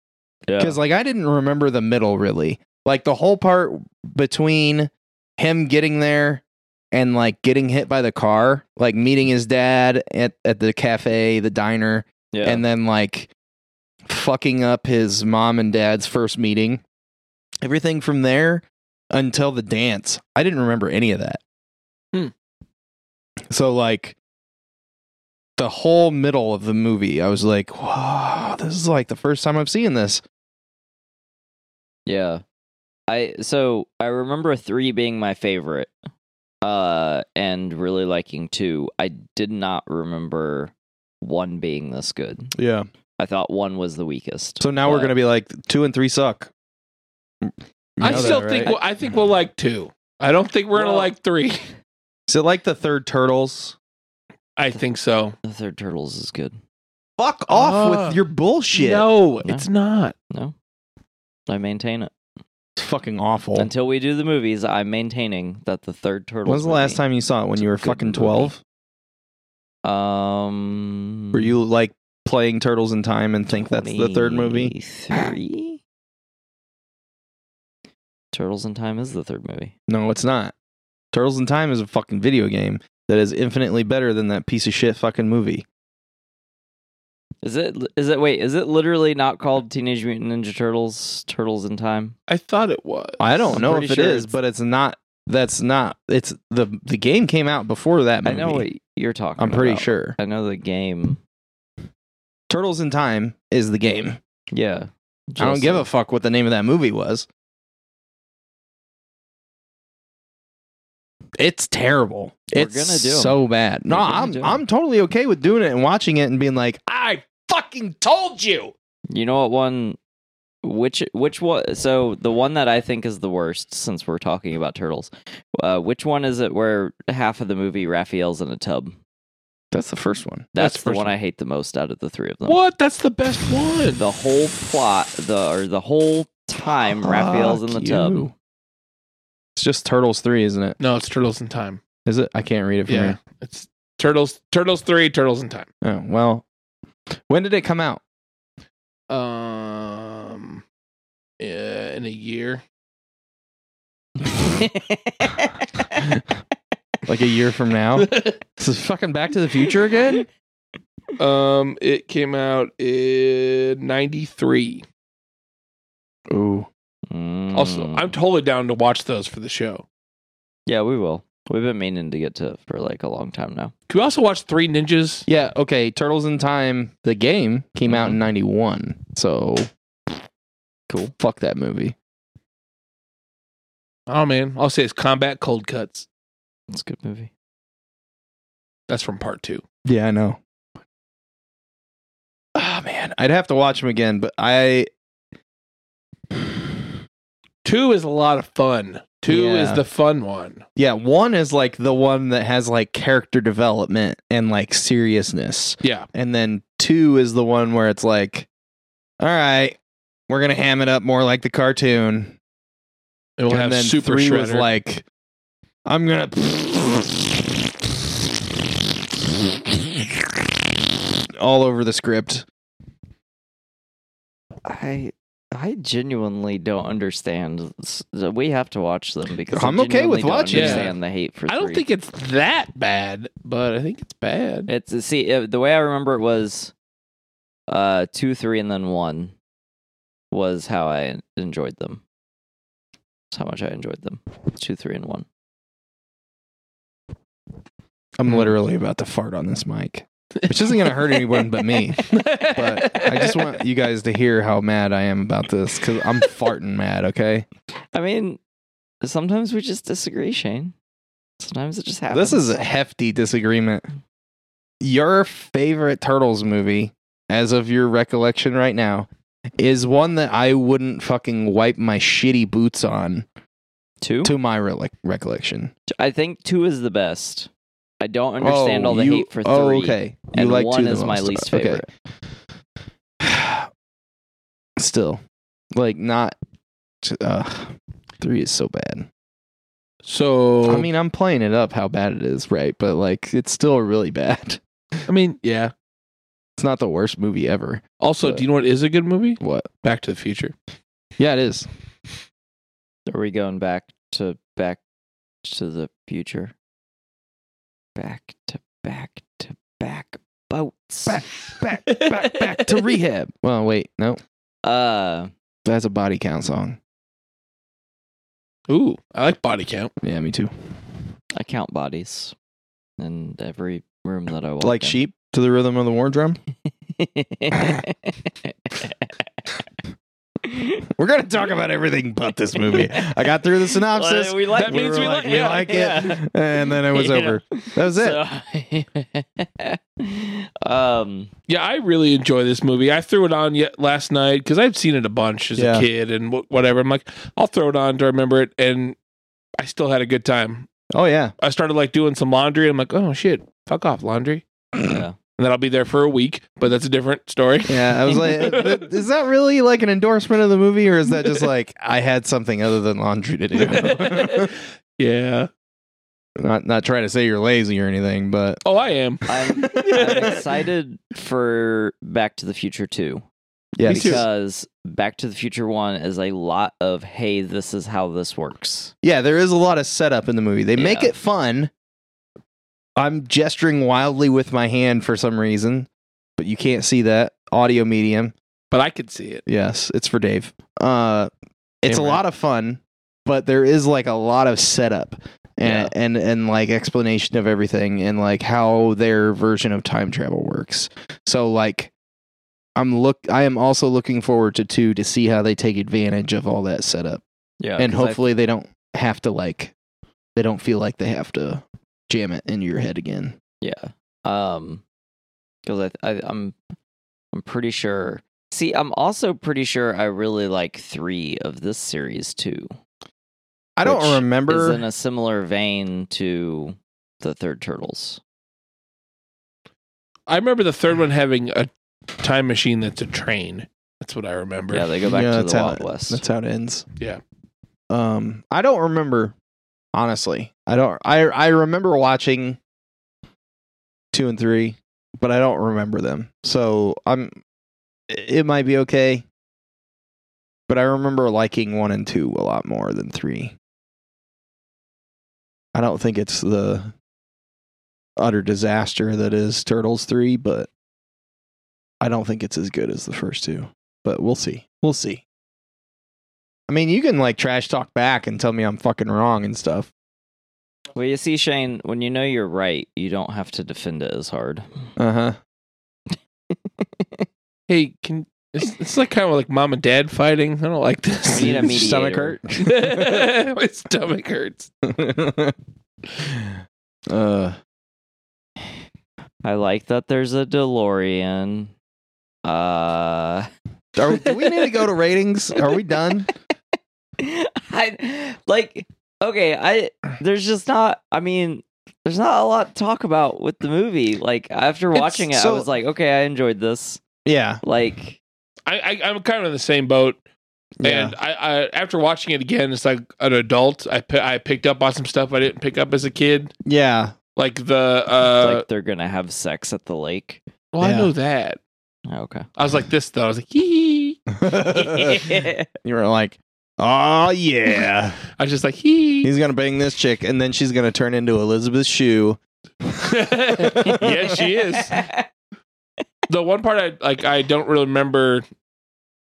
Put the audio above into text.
Because like I didn't remember the middle really. Like the whole part between him getting there and like getting hit by the car, like meeting his dad at, at the cafe, the diner, yeah, and then like fucking up his mom and dad's first meeting. Everything from there until the dance. I didn't remember any of that. Hmm. So like the whole middle of the movie, I was like, "Wow, this is like the first time I'm seeing this." yeah. I so I remember three being my favorite, uh, and really liking two. I did not remember one being this good. Yeah. I thought one was the weakest. So now we're but- gonna be like two and three suck. You I know that, still right? think we'll, I think we'll like two. I don't think we're gonna Well- like three. Is it like the third turtles? I think so. the third turtles is good. Fuck off Ah. with your bullshit. No, Uh, No. it's not. No, I maintain it It's fucking awful. until we do the movies. I'm maintaining that the third turtles. When's the last time you saw it? When you were It's a fucking good twelve? time? Um, Were you like playing Turtles in Time and think that's the third movie? Three. Turtles in Time is the third movie. No, it's not. Turtles in Time is a fucking video game that is infinitely better than that piece of shit fucking movie. Is it? Is it? Wait, is it literally not called Teenage Mutant Ninja Turtles? Turtles in Time? I thought it was. I don't I'm know if pretty it is, sure it's- but it's not. That's not. It's the the game came out before that I movie. know what you're talking. I'm pretty about. sure. I know the game. Turtles in Time is the game. Yeah. I don't give a fuck what the name of that movie was. It's terrible. We're it's gonna do 'em. so bad. No, We're gonna I'm do 'em. I'm totally okay with doing it and watching it and being like, I fucking told you. You know what one? Which which one? So the one that I think is the worst, since we're talking about turtles, uh, which one is it? Where half of the movie Raphael's in a tub. That's the first one. That's That's, the the first one one. I hate the most out of the three of them. What? That's the best one. The whole plot, the or the whole time Raphael's in the Fuck tub. you. It's just Turtles three, isn't it? no, it's Turtles in Time. Is it? I can't read it from Yeah, here. it's Turtles. Turtles three. Turtles in Time. Oh well. When did it come out? Um, yeah, in a year. Like a year from now? this is fucking Back to the Future again. um, it came out in '93. Ooh, Mm. Also, I'm totally down to watch those for the show. yeah, we will. We've been meaning to get to it for like a long time now. Can we also watch Three Ninjas? Yeah, okay. Turtles in Time, the game, came out in 91. So Mm-hmm. cool. Fuck that movie. Oh man, I'll say it's Combat Cold Cuts. It's a good movie. That's from part two. Yeah, I know. Ah, man. I'd have to watch them again, but I. Two is a lot of fun. Two Yeah. is the fun one. Yeah, one is like the one that has like character development and like seriousness. Yeah. And then two is the one where it's like, all right, we're going to ham it up more like the cartoon. And we'll and have then Super three Shredder. was like, I'm gonna. All over the script. I I genuinely don't understand. s- We have to watch them because I I'm okay genuinely with don't watching it. Understand the hate for. I don't three. think it's that bad, but I think it's bad. It's see uh, the way I remember it was, uh, two, three, and then one, was how I enjoyed them. That's how much I enjoyed them. Two, three, and one. I'm literally about to fart on this mic, which isn't gonna hurt anyone but me. But I just want you guys to hear how mad I am about this because I'm farting mad. Okay, I mean, sometimes we just disagree, Shane. Sometimes it just happens. this is a hefty disagreement. Your favorite Turtles movie, as of your recollection right now, is one that I wouldn't fucking wipe my shitty boots on. two. to my re- recollection. I think two is the best. I don't understand all the Oh, you- hate for three. Oh, okay. You And like one two the is my most. least Okay. favorite. Still, like not. Uh, three is so bad. so I mean, I'm playing it up how bad it is, right? But like, it's still really bad. I mean, yeah. It's not the worst movie ever. Also, But- do you know what is a good movie? What? Back to the Future. Yeah, it is. Are we going back to back to the future? Back to back to back boats. back, back, back to rehab. Well, wait, no, Uh, that's a body count song. Ooh, I like Body Count. Yeah, me too. I count bodies in every room that I walk. Like in. sheep to the rhythm of the war drum. We're gonna talk about everything but this movie. I got through the synopsis. Well, we like That means were we like, like- we yeah, like yeah. it, and then it was You over. That was it. it. um, Yeah, I really enjoy this movie. I threw it on yet last night because I've seen it a bunch as Yeah. a kid and wh- whatever. I'm like, I'll throw it on to remember it, and I still had a good time. oh yeah, I started like doing some laundry. I'm like, oh shit, fuck off laundry, yeah. and then I'll be there for a week. But that's a different story. yeah. I was like, th- is that really like an endorsement of the movie, or is that just like I had something other than laundry to do? yeah. not not trying to say you're lazy or anything, but Oh, I am. I'm, I'm excited for Back to the Future 2 yeah, Me too. because Back to the Future 1 is a lot of, hey, this is how this works. yeah. There is a lot of setup in the movie. They make Yeah. it fun. I'm gesturing wildly with my hand for some reason, but you can't see that audio medium. But I could see it. Yes, it's for Dave. Uh, it's Damn a right. lot of fun, but there is like a lot of setup and, and and like explanation of everything and like how their version of time travel works. So like, I'm look. I am also looking forward to two to see how they take advantage of all that setup, Yeah. and hopefully they don't have to like, they don't feel like they have to jam it into your head again. Yeah. Um, because I, I I'm I'm pretty sure. See, I'm also pretty sure I really like three of this series too. I don't don't remember. Is in a similar vein to the third Turtles. I remember the third one having a time machine that's a train. That's what I remember. Yeah, they go back Yeah, to that's the how Wild it- West. That's how it ends. Yeah. Um, I don't remember. Honestly, I don't. I I remember watching two and three, but I don't remember them. So I'm. It might be okay, but I remember liking one and two a lot more than three. I don't think it's the utter disaster that is Turtles three, but I don't think it's as good as the first two. But we'll see. We'll see. I mean, you can like trash talk back and tell me I'm fucking wrong and stuff. well, you see, Shane, when you know you're right, you don't have to defend it as hard. Uh huh. Hey, can it's, it's like kind of like mom and dad fighting. I don't like this. We need a mediator. Stomach hurt. My stomach hurts. uh, I like that there's a DeLorean. Uh, are, do we need to go to ratings? Are we done? I like okay, I there's just not I mean, there's not a lot to talk about with the movie. Like after It's watching it, so- I was like, okay, I enjoyed this. Yeah. Like I, I I'm kind of in the same boat. And I, I after watching it again, it's like an adult. I pi- I picked up on some stuff I didn't pick up as a kid, yeah. like the. uh like they're gonna have sex at the lake. Oh, Well, Yeah. I know that. Okay. I was like this though. I was like, hee. you were like, oh yeah, I was just like hee. he's gonna bang this chick, and then she's gonna turn into Elizabeth Shue. yes, she is. the one part I like I don't really remember